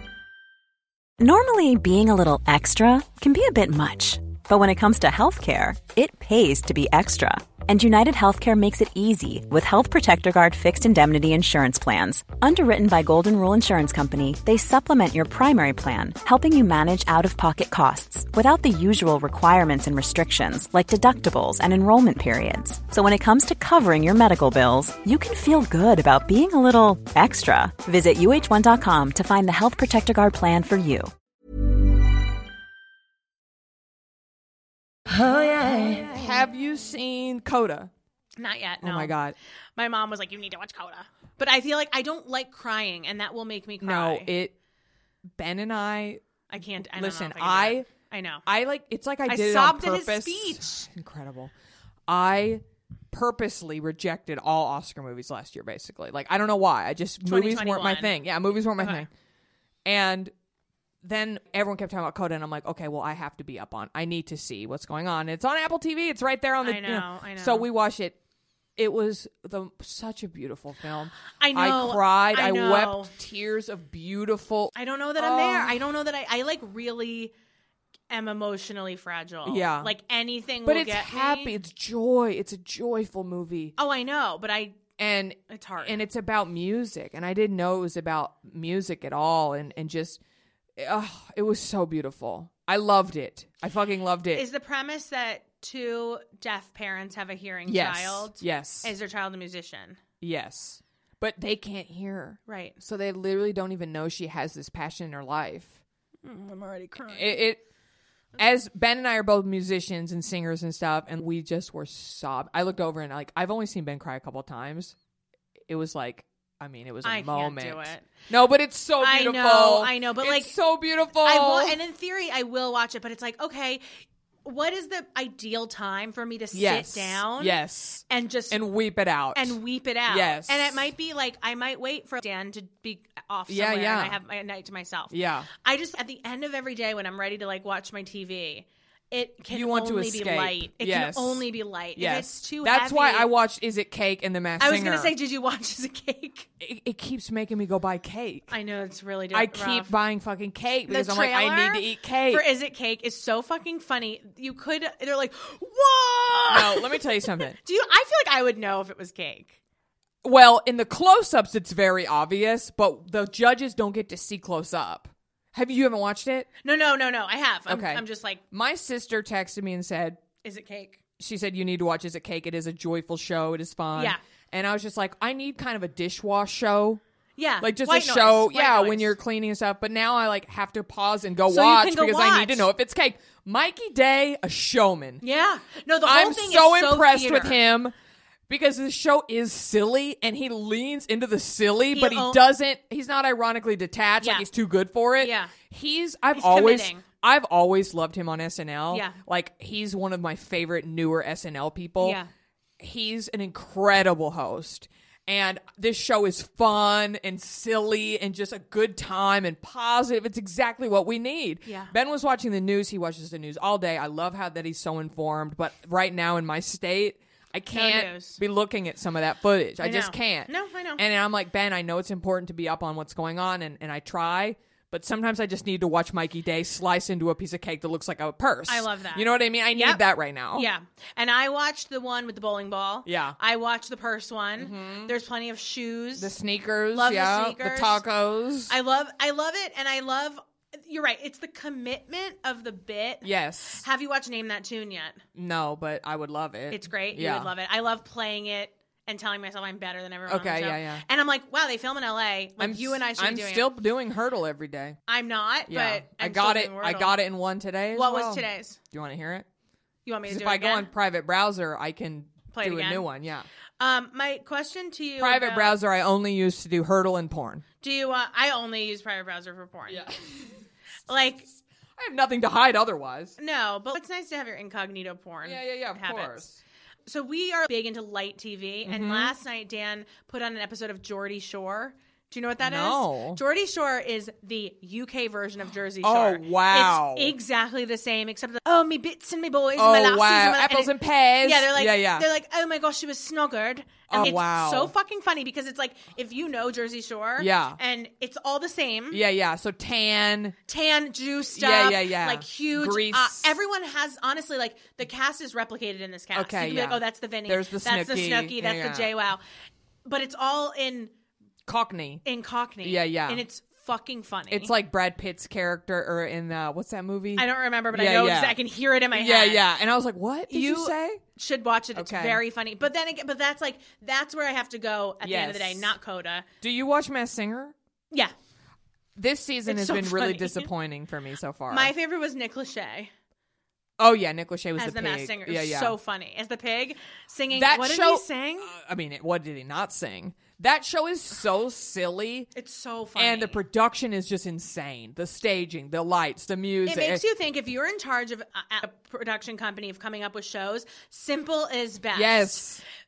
Normally, being a little extra can be a bit much, but when it comes to healthcare, it pays to be extra. And United Healthcare makes it easy with Health Protector Guard fixed indemnity insurance plans. Underwritten by Golden Rule Insurance Company, they supplement your primary plan, helping you manage out of pocket costs without the usual requirements and restrictions like deductibles and enrollment periods. So when it comes to covering your medical bills, you can feel good about being a little extra. Visit uh1.com to find the Health Protector Guard plan for you. Have you seen Coda? Not yet. No. Oh my god. My mom was like, "You need to watch Coda," but I feel like I don't like crying, and that will make me cry. No, it. Ben and I, I can't. I don't know listen. if I, I, can do it. I know. I like. It's like I, I did sobbed it on at his purpose. speech. Incredible. I purposely rejected all Oscar movies last year. Basically, like I don't know why. I just movies weren't my 2021. thing. Yeah, movies weren't my Okay. thing. And then everyone kept talking about Coda, and I'm like, okay, well, I have to be up on. I need to see what's going on. It's on Apple TV. It's right there on the. I you know, I So know. we watched it. It was the such a beautiful film. I know, I cried. I I, know. wept tears of beautiful. I don't know that I'm Oh. there. I don't know that I, I like really am emotionally fragile. Yeah. Like anything but will it's get happy. me. It's joy. It's a joyful movie, Oh, I know, but I and it's hard. and it's about music. And I didn't know it was about music at all. And and just, oh, it was so beautiful. I loved it. I fucking loved it. is the premise that two deaf parents have a hearing yes, child? yes, Is their child a musician? yes. But they can't hear, Right. so they literally don't even know she has this passion in her life. Mm, I'm already crying. it, it as Ben and I are both musicians and singers and stuff, and we just were sob. I looked over and like I've only seen Ben cry a couple times. It was like, I mean, it was a I can't do moment. it. No, but it's so I beautiful. know, I know, but, It's like, so beautiful. I will, and in theory, I will watch it, but it's like, okay, what is the ideal time for me to yes, sit down yes, and just and weep it out. and weep it out. Yes. and it might be like I might wait for Dan to be off Yeah, somewhere yeah. and I have my night to myself. yeah, I just at the end of every day when I'm ready to like watch my TV, it can You want to only be escape. light. It Yes. can only be light. yes. If it's too That's why heavy- I watched "Is It Cake" and the Masked I was Singer. gonna say, did you watch as a cake? it, it keeps making me go buy cake. I know it's really. di- I keep rough. buying fucking cake The because I'm like, I trailer need to eat cake. For is it cake is so fucking funny. You could. They're like, whoa. no, let me tell you something. Do you? I feel like I would know if it was cake. Well, in the close ups, it's very obvious, but the judges don't get to see close up. Have you, you haven't watched it? No, no, no, no. I have. I'm, Okay. I'm just like, My sister texted me and said, is it cake? she said, you need to watch Is It Cake? It is a joyful show. It is fun. Yeah. And I was just like, I need kind of a dishwash show. Yeah, Like just white a noise, show. white yeah, when noise. you're cleaning and stuff. But now I like have to pause and go So you watch can go because I need to watch. know if it's cake. Mikey Day, a showman. Yeah. No, the whole I'm thing so is so impressed theater. with him because the show is silly and he leans into the silly, He but he o- doesn't. He's not ironically detached. Yeah. Like he's too good for it. Yeah. he's. I've He's always. committing. I've always loved him on SNL. Yeah. like he's one of my favorite newer SNL people. Yeah. he's an incredible host. And this show is fun and silly and just a good time and positive. It's exactly what we need. Yeah. Ben was watching the news. He watches the news all day. I love how that he's so informed. But right now in my state, I can't news. be looking at some of that footage. I, just know. can't. No, I know. And I'm like, Ben, I know it's important to be up on what's going on, and, and I try, but sometimes I just need to watch Mikey Day slice into a piece of cake that looks like a purse. I love that. You know what I mean? I need Yep. that right now. Yeah. And I watched the one with the bowling ball. Yeah. Mm-hmm. I watched the purse one. There's plenty of shoes. The sneakers. Love the yeah. sneakers. tacos. I love I love it and I love you're right, it's the commitment of the bit. yes. Have you watched Name That Tune yet? No, but I would love it. It's great. Yeah. You would love it. I love playing it and telling myself I'm better than everyone. on Okay, the show. yeah, yeah. And I'm like, wow, they film in LA. Like I'm you and I should I'm be doing still it. doing hurdle every day. I'm not, Yeah. but I I'm got still it. doing I Wordle. got it in one today. as What well. was today's? Do you want to hear it? You want me to 'Cause do if it I go again? on private browser, I can Play it do a again? new one. Yeah. um, my question to you Private about- browser, I only use to do hurdle and porn. Do you? Uh, I only use private browser for porn. like I have nothing to hide otherwise. no, but it's nice to have your incognito porn. Yeah, yeah, yeah, of habits. course. So we are big into light TV, Mm-hmm. and last night Dan put on an episode of Geordie Shore. Do you know what that is? No. Geordie Shore is the UK version of Jersey Oh, Shore. wow. It's exactly the same, except that, oh, me bits and me boys Oh, and my lassies wow. and my, Apples it- and pears. Yeah, they're like, Yeah, yeah. they're like, oh my gosh, she was snoggered. And Oh, it's wow. so fucking funny because it's like, if you know Jersey Shore, Yeah. and it's all the same, Yeah, yeah. So tan. tan juiced Yeah, up, yeah, yeah. like huge. Grease. Uh, everyone has honestly like the cast is replicated in this cast. Okay, you yeah. can be like, oh, that's the Vinny. There's the that's Snooki. the Snooki. That's Yeah, the yeah. Jay Wow. But it's all in Cockney. in Cockney. Yeah, yeah. And it's fucking funny. It's like Brad Pitt's character, or in uh, what's that movie? I don't remember, but Yeah, I know yeah. exact- I can hear it in my Yeah, head. yeah. And I was like, what did you, say? should watch it. It's Okay. very funny. But then again, but that's like that's where I have to go at the end of the Yes. day, not Coda. Do you watch Mass Singer? Yeah. This season It's has so been really funny. disappointing for me so far. My favorite was Nick Lachey oh yeah, Nick Lachey was as the, the, mass pig. singer. It Yeah, was yeah. so funny. As the pig singing that what show did he sing? Uh, I mean, it- what did he not sing? That show is so silly. It's so funny. And the production is just insane. The staging, the lights, the music. It makes you think if you're in charge of a, a production company of coming up with shows, simple is best. Yes.